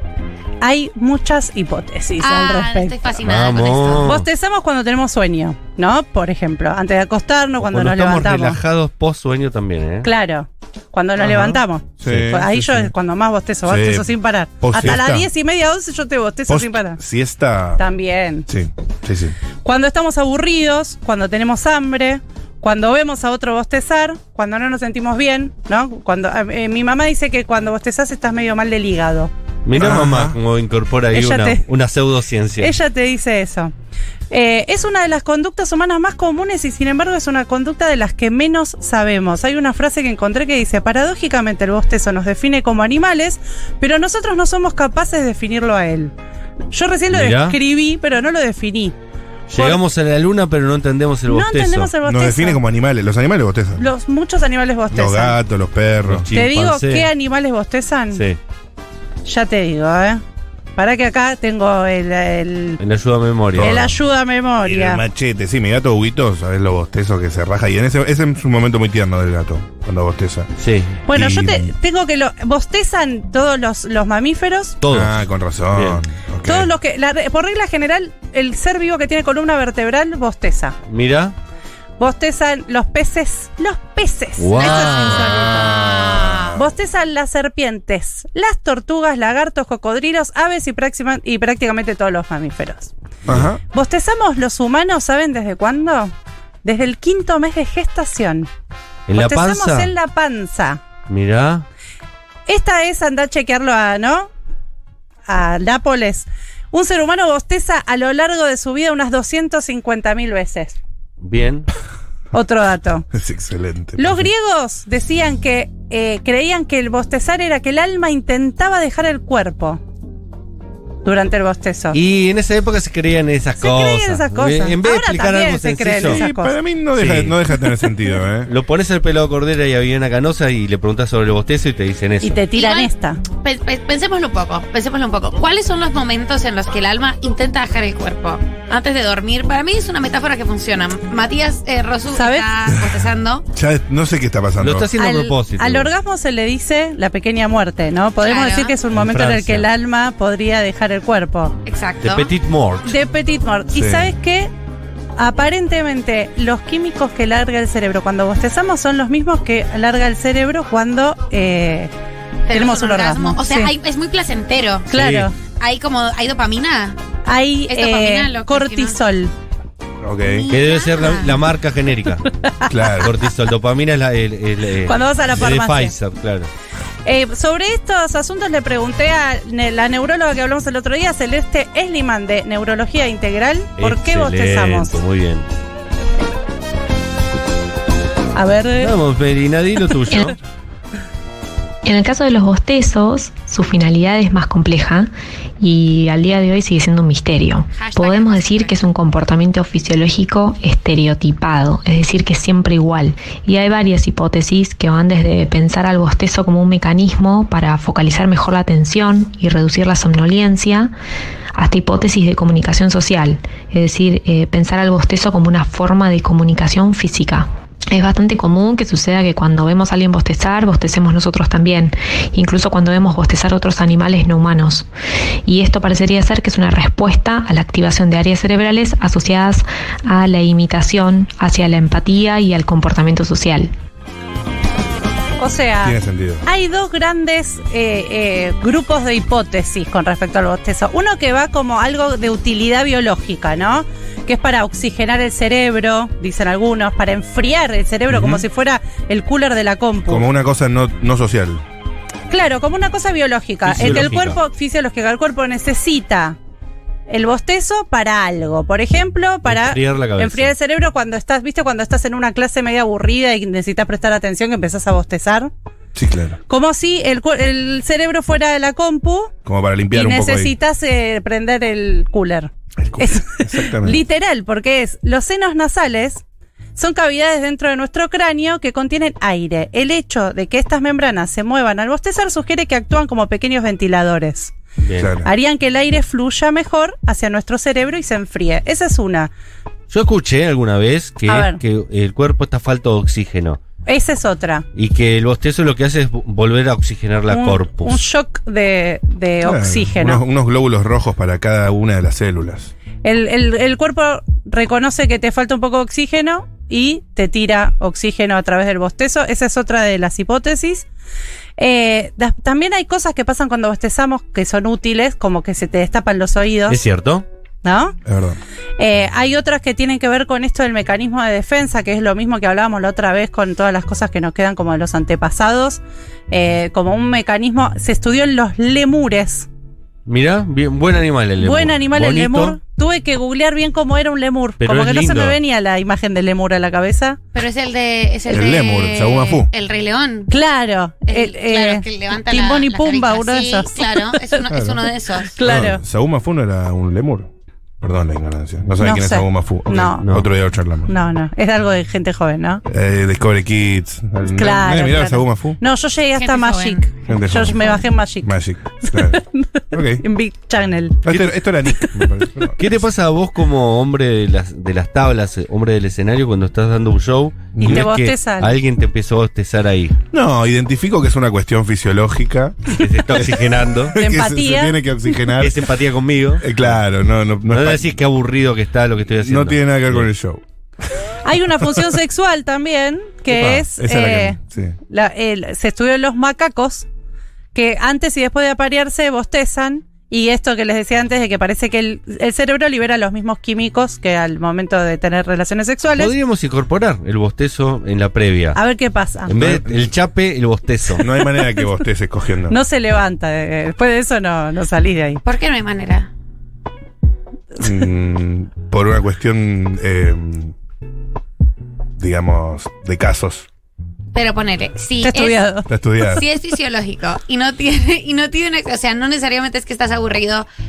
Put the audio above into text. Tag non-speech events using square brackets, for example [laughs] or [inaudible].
Hay muchas hipótesis al Ah, respecto. estoy fascinada con Vamos. esto. Bostezamos cuando tenemos sueño, ¿no? Por ejemplo, antes de acostarnos, cuando, nos estamos levantamos. relajados post sueño también, ¿eh? Claro, cuando nos Ajá. levantamos. pues Sí, Ahí sí, yo sí. es cuando más bostezo, Sí. bostezo sin parar. Post Hasta siesta. las diez y media, once yo te bostezo Post sin parar. Siesta. También. Sí, sí, sí. Cuando estamos aburridos, cuando tenemos hambre, cuando vemos a otro bostezar, cuando no nos sentimos bien, ¿no? Cuando eh, eh, mi mamá dice que cuando bostezás estás medio mal del hígado. Mirá Ajá. mamá como incorpora ahí Ella una, te- una pseudociencia. Ella te dice eso. Eh, es una de las conductas humanas más comunes y sin embargo es una conducta de las que menos sabemos. Hay una frase que encontré que dice, paradójicamente el bostezo nos define como animales, pero nosotros no somos capaces de definirlo a él. Yo recién lo Mirá. describí, pero no lo definí. Llegamos a la luna pero no entendemos el No bostezo. entendemos el bostezo. Nos define como animales. Los animales bostezan. Los, Los muchos animales bostezan. gatos, los perros. Los Te digo chimpancés. qué animales bostezan. Sí, Ya te digo, ¿eh? Para que acá tengo el, el, en ayuda a memoria. el ayuda a memoria. El machete, sí, mi gato Huguito, sabes lo bostezo que se raja. Y en ese, ese es un momento muy tierno del gato, cuando bosteza. Sí, Bueno, y- yo te, tengo que lo bostezan todos los, los mamíferos. todos. Ah, con razón. ok. Todos los que, la re- por regla general, el ser vivo que tiene columna vertebral bosteza. Mira, Bostezan los peces, los peces. Guau. Eso es insólito. Bostezan las serpientes, las tortugas, lagartos, cocodrilos, aves y, práxima- y prácticamente todos los mamíferos. Ajá. ¿Bostezamos los humanos, saben desde cuándo? Desde el quinto mes de gestación. en la Bostezamos panza. en la panza. Mirá, Esta es andar a chequearlo a, ¿no? A Nápoles. Un ser humano bosteza a lo largo de su vida unas 250.000 veces. [laughs] bien. Otro [laughs] dato. Es excelente. Los griegos decían que eh, creían que el bostezar era que el alma intentaba dejar el cuerpo durante el bostezo. Y en esa época se creían esas Se cosas. creían esas cosas. En vez Ahora de explicar también algo se creen sencillo, esas Sí, para cosas. mí no deja, Sí. no deja de tener sentido, ¿eh? lo pones al pelado cordera y a Viviana Canosa y le preguntas sobre el bostezo y te dicen eso. Y te tiran Igual- esta. Pe- pe- Pensémoslo un poco, pensémoslo un poco. ¿Cuáles son los momentos en los que el alma intenta bajar el cuerpo? Antes de dormir, para mí es una metáfora que funciona. Matías eh, Rosu ¿Sabes? está bostezando. Ya no sé qué está pasando. Lo está haciendo a Al, propósito. al orgasmo se le dice la pequeña muerte, ¿no? Podemos Claro. decir que es un En momento en el Francia. que el alma podría dejar el cuerpo. De Exacto. Petit Mort. De Petit Mort. ¿Y Sí. sabes qué? Aparentemente, los químicos que larga el cerebro cuando bostezamos son los mismos que larga el cerebro cuando. eh, Tenemos un orgasmo, O sea, sí. hay- es muy placentero. claro, Hay como, hay dopamina. hay Es dopamina eh, lo que cortisol. Ok, Que debe ser la, la marca genérica. [laughs] claro. Cortisol, dopamina es la. el- el- eh, el- Cuando vas a la de farmacia. Pfizer, claro. Eh, sobre estos asuntos le pregunté a ne- la neuróloga que hablamos el otro día, Celeste Esliman, de Neurología Integral, ¿por qué Excelente, bostezamos? Muy bien. A ver, Vamos, Melina, di lo tuyo. En el caso de los bostezos, su finalidad es más compleja y al día de hoy sigue siendo un misterio. Hashtag Podemos decir hashtag. que es un comportamiento fisiológico estereotipado, es decir, que es siempre igual. Y hay varias hipótesis que van desde pensar al bostezo como un mecanismo para focalizar mejor la atención y reducir la somnolencia, hasta hipótesis de comunicación social, es decir, eh, pensar al bostezo como una forma de comunicación física. Es bastante común que suceda que cuando vemos a alguien bostezar, bostecemos nosotros también, incluso cuando vemos bostezar otros animales no humanos. Y esto parecería ser que es una respuesta a la activación de áreas cerebrales asociadas a la imitación, hacia la empatía y al comportamiento social. o sea, Tiene sentido. hay dos grandes eh, eh, grupos de hipótesis con respecto al bostezo. Uno que va como algo de utilidad biológica, ¿no? Que es para oxigenar el cerebro, dicen algunos, para enfriar el cerebro como si fuera el cooler de la compu. Como una cosa no, no social. Claro, como una cosa biológica. El del Fisiológica. cuerpo, fisiológica, el cuerpo necesita el bostezo para algo. Por ejemplo, [laughs] para Enfriar la cabeza. enfriar el cerebro cuando estás, viste, cuando estás en una clase media aburrida y necesitas prestar atención que empezás a bostezar. Sí, claro. Como si el, cuer- el cerebro fuera de la compu Como para limpiar y un poco ahí. necesitas eh, prender el cooler. El culo. Es- Exactamente. Literal, porque es los senos nasales. Son cavidades dentro de nuestro cráneo que contienen aire. El hecho de que estas membranas se muevan al bostezar sugiere que actúan como pequeños ventiladores. Bien. Claro. Harían que el aire fluya mejor hacia nuestro cerebro y se enfríe. Esa es una. Yo escuché alguna vez que, A ver. que el cuerpo está falto de oxígeno Esa es otra. y que el bostezo lo que hace es vo- volver a oxigenar la un, corpus. un shock de, de Claro, oxígeno. Unos, unos glóbulos rojos para cada una de las células. El, el- el cuerpo reconoce que te falta un poco de oxígeno y te tira oxígeno a través del bostezo. Esa es otra de las hipótesis. Eh, da- también hay cosas que pasan cuando bostezamos que son útiles, como que se te destapan los oídos, ¿Es cierto? ¿no? Es verdad. Eh, hay otras que tienen que ver con esto del mecanismo de defensa, que es lo mismo que hablábamos la otra vez con todas las cosas que nos quedan como de los antepasados, eh, como un mecanismo, se estudió en los lemures. Mirá, bien, buen animal el lemur. Buen animal el Bonito. lemur. Tuve que googlear bien cómo era un lemur, Pero como es que no se lindo. me venía la imagen del lemur a la cabeza. Pero es el de. Es el, El de- lémur, según Mafú. El Rey León. Claro, el, El, claro, eh, que levanta la- Timbón y las Pumba, caritas. uno de Sí, esos. Claro, es uno, es Claro. uno de esos. Claro. No, Saúma Ah, Fu no era un lemur. Perdón la ignorancia. No saben No quién sé. es Saúma Fu. Ok, No. No. Otro día lo charlamos. No, no, es algo de gente joven, ¿no? Eh, Discovery Kids. Claro. Claro, mirá, claro. Saúma Fu. No, yo llegué hasta Gente Magic. joven. Gente Yo joven. me bajé en Magic, Magic. [laughs] Claro. ok. en Big Channel. Esto, era- esto era Nick, me [laughs] parece. No. ¿Qué te pasa a vos como hombre de las, de las tablas, eh, hombre del escenario, cuando estás dando un show Y ves te que bostezan. Alguien te empezó a bostezar ahí, No, identifico que es una cuestión [laughs] fisiológica. que se [laughs] está oxigenando, De que se- se, empatía. em-, tiene que [laughs] oxigenar. es empatía conmigo. Eh, claro, no, no, No es pa- decís qué aburrido que está lo que estoy haciendo. no tiene nada que ver con el show. Hay una función sexual también, Ah, que es... esa era eh, que- sí. la- el- se estudió en los macacos, que antes y después de aparearse bostezan. Y esto que les decía antes de que parece que el, el cerebro libera los mismos químicos que al momento de tener relaciones sexuales. Podríamos incorporar el bostezo en la previa. A ver qué pasa. En vez del chape, el bostezo. No hay manera que vos estés escogiendo. No se levanta. eh, Después de eso no, no salís de ahí. ¿Por qué no hay manera? [laughs] Mm, por una cuestión, eh, digamos, de casos. Pero ponele, si Está es, estudiado. Está estudiada. si es fisiológico y no tiene, y no tiene una, o sea, no necesariamente es que estás aburrido.